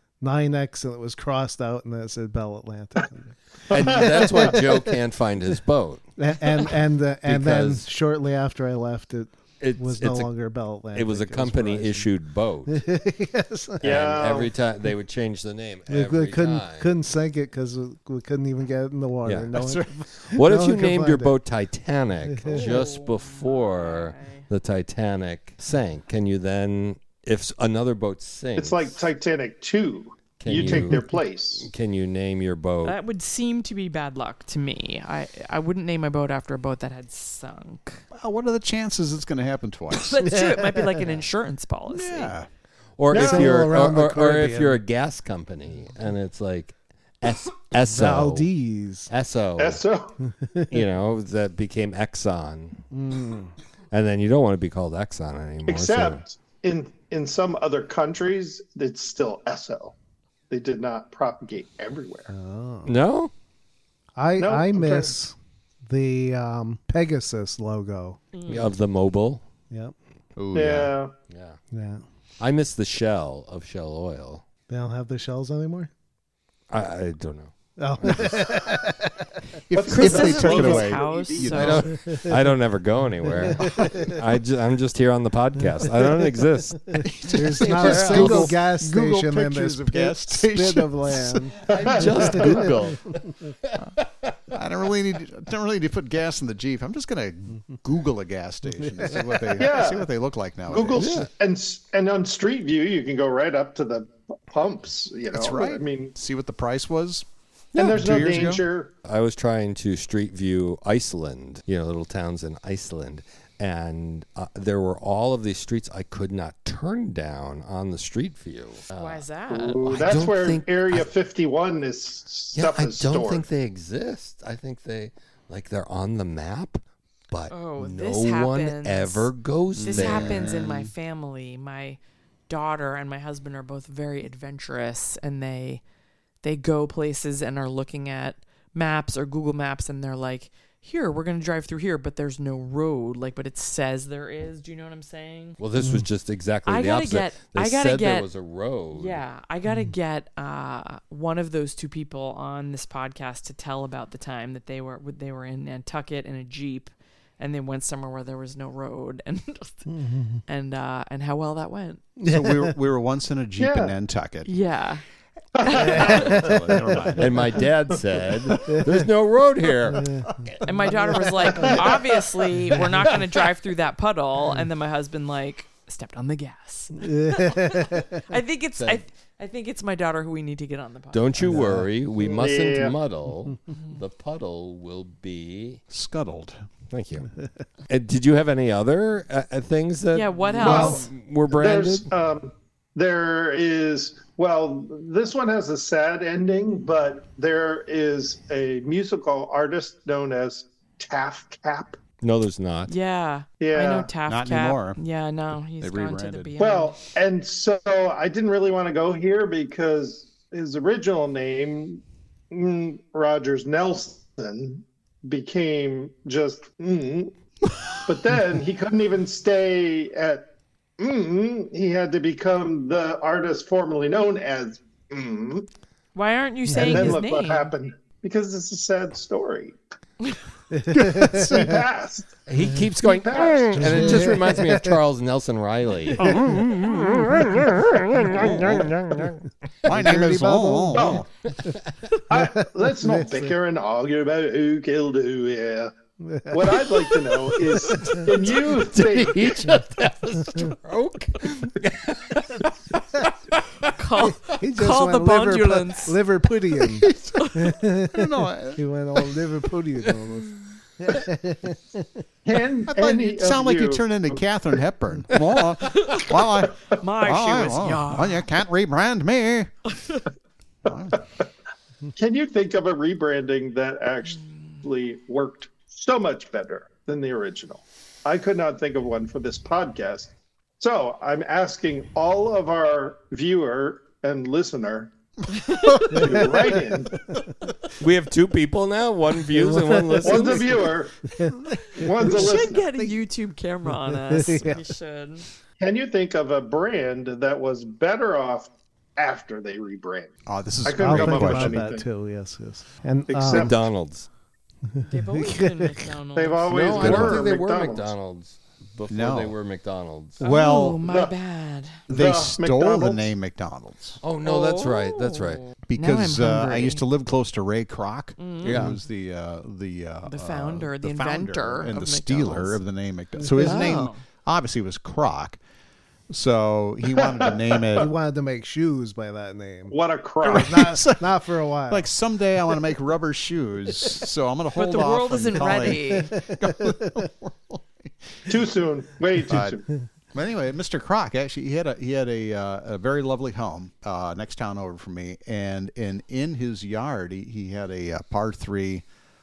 9x and it was crossed out and then it said Bell Atlanta. And that's why Joe can't find his boat. and and and, uh, and then Because- shortly after I left it It was was no it's a, longer Bell Atlanta. it was a company Verizon. issued boat. And yes. Yeah. every time they would change the name. We, Every we couldn't time. couldn't sink it because we couldn't even get it in the water. Yeah. No one- what no if one you could named your find it. boat Titanic just before the Titanic sank? Can you then, if s- another boat sinks, It's like Titanic 2. Can you you- take their place. can you name your boat? that would seem to be bad luck to me. I I wouldn't name my boat after a boat that had sunk. well, what are the chances it's going to happen twice? That's true. It might be like an insurance policy. yeah. or if Sail you're or, around the or, or if Caribbean. you're a gas company and it's like S Esso Valdez. Esso, So you know that became Exxon, Mm. and then you don't want to be called Exxon anymore. so- Except in in some other countries, it's still SO. They did not propagate Oh, everywhere. Oh. no, I No, I okay. miss the um, Pegasus logo. of the mobile. Yep. Ooh, yeah. Yeah, Yeah. I miss the shell of Shell Oil. They don't have the shells anymore. I, I don't know. Oh. If, But if Chris they doesn't took leave it his away, house, you so- I know. don't. I don't ever go anywhere. I ju- I'm just here on the podcast. I don't exist. There's not a Just single Google- gas station Google in pictures this of gas pit spit stations. of land. I'm just Google. I don't really need. I don't really need to put gas in the Jeep. I'm just gonna Google a gas station and see what they Yeah. see what they look like now. Google s and s- and on Street View you can go right up to the pumps. You know, That's right. I mean, see what the price was. and there's two no years ago. danger. I was trying to street view Iceland, you know, little towns in Iceland, and uh, there were all of these streets I could not turn down on the street view. Uh, Why is that? Ooh, I that's don't where think- Area I- 51 is yeah, stuff I don't is stored. think they exist. I think they like they're on the map, but Oh, no this one happens. ever goes This there. happens in my family. My daughter and my husband are both very adventurous and they they go places and are looking at maps or Google Maps and they're like, "Here, we're going to drive through here, but there's no road." Like, but it says there is. Do you know what I'm saying? Well, this was just exactly I the gotta opposite. get- they I gotta said there get- was a road. Yeah, I got to get uh, one of those two people on this podcast to tell about the time that they were they were in Nantucket in a Jeep and they went somewhere where there was no road and and uh, and how well that went. So we were, we were once in a Jeep Yeah. in Nantucket. Yeah. Never mind. And my dad said, "There's no road here." And my daughter was like, obviously, we're not going to drive through that puddle. And then my husband like stepped on the gas. I think it's I, I think it's my daughter who we need to get on the podcast. Don't you worry, we mustn't Yeah. muddle. The puddle will be. Scuttled. Thank you. Uh, did you have any other uh, uh, things that? Yeah, what w- else? were branded? There's um, there is well, this one has a sad ending, but there is a musical artist known as Taff Cap. No, there's not. Yeah. I Yeah. know Taft Not Cap. anymore. Yeah, no, he's They gone to the rebranded. beyond. Well, and so I didn't really want to go here because his original name, mm, Rogers Nelson, became just. Mm, but then he couldn't even stay at. Mm, he had to become the artist formerly known as. Mm, why aren't you and saying then his look what name? happened. Because it's a sad story. It's the past. He keeps going, "Mm," and it just reminds me of Charles Nelson Riley. My name is Bubble. Oh. I, let's not bicker and argue about who killed who here. What I'd like to know is, can you think? he just had a stroke. Call, He just call the went Liverpu- bondulance. Liverpudian. I don't know. I- he went all Liverpudian. almost. Can I thought any you sound like you of turned into Catherine Hepburn. Well, uh, well, I, My, well, I- she was well, young. well, you can't rebrand me. Can you think of a rebranding that actually worked so much better than the original? I could not think of one for this podcast. So I'm asking all of our viewer and listener to write in. We have two people now. One views and one listens. One's a viewer, one's a We should listener. get a YouTube camera on us. We should. Can you think of a brand that was better off after they rebranded? Oh, this is I a couldn't I'll great think come up with about question. that anything. too. Yes, yes. And um, Except- McDonald's. They've always been McDonald's. They've always No, I were don't think they were McDonald's. McDonald's before No. they were McDonald's. oh, Well, my the- bad. they the stole the McDonald's? name McDonald's Oh no, that's right. That's right. Oh. because now I'm uh, I hungry. Mm. used to live close to Ray Kroc, Yeah. who was the uh, the uh, The founder, uh, the founder inventor and of the stealer McDonald's. of the name McDonald's. So his name Oh. obviously was Kroc. So he wanted to name he it wanted to make shoes by that name. What a crock. Not, not for a while. like someday I want to make rubber shoes. So I'm going to hold But the off world on isn't calling- ready. Too soon. Way too Uh, soon. Well, anyway, Mr. Croc actually he had a he had a uh, a very lovely home uh, next town over from me, and and in his yard he, he had a uh, par three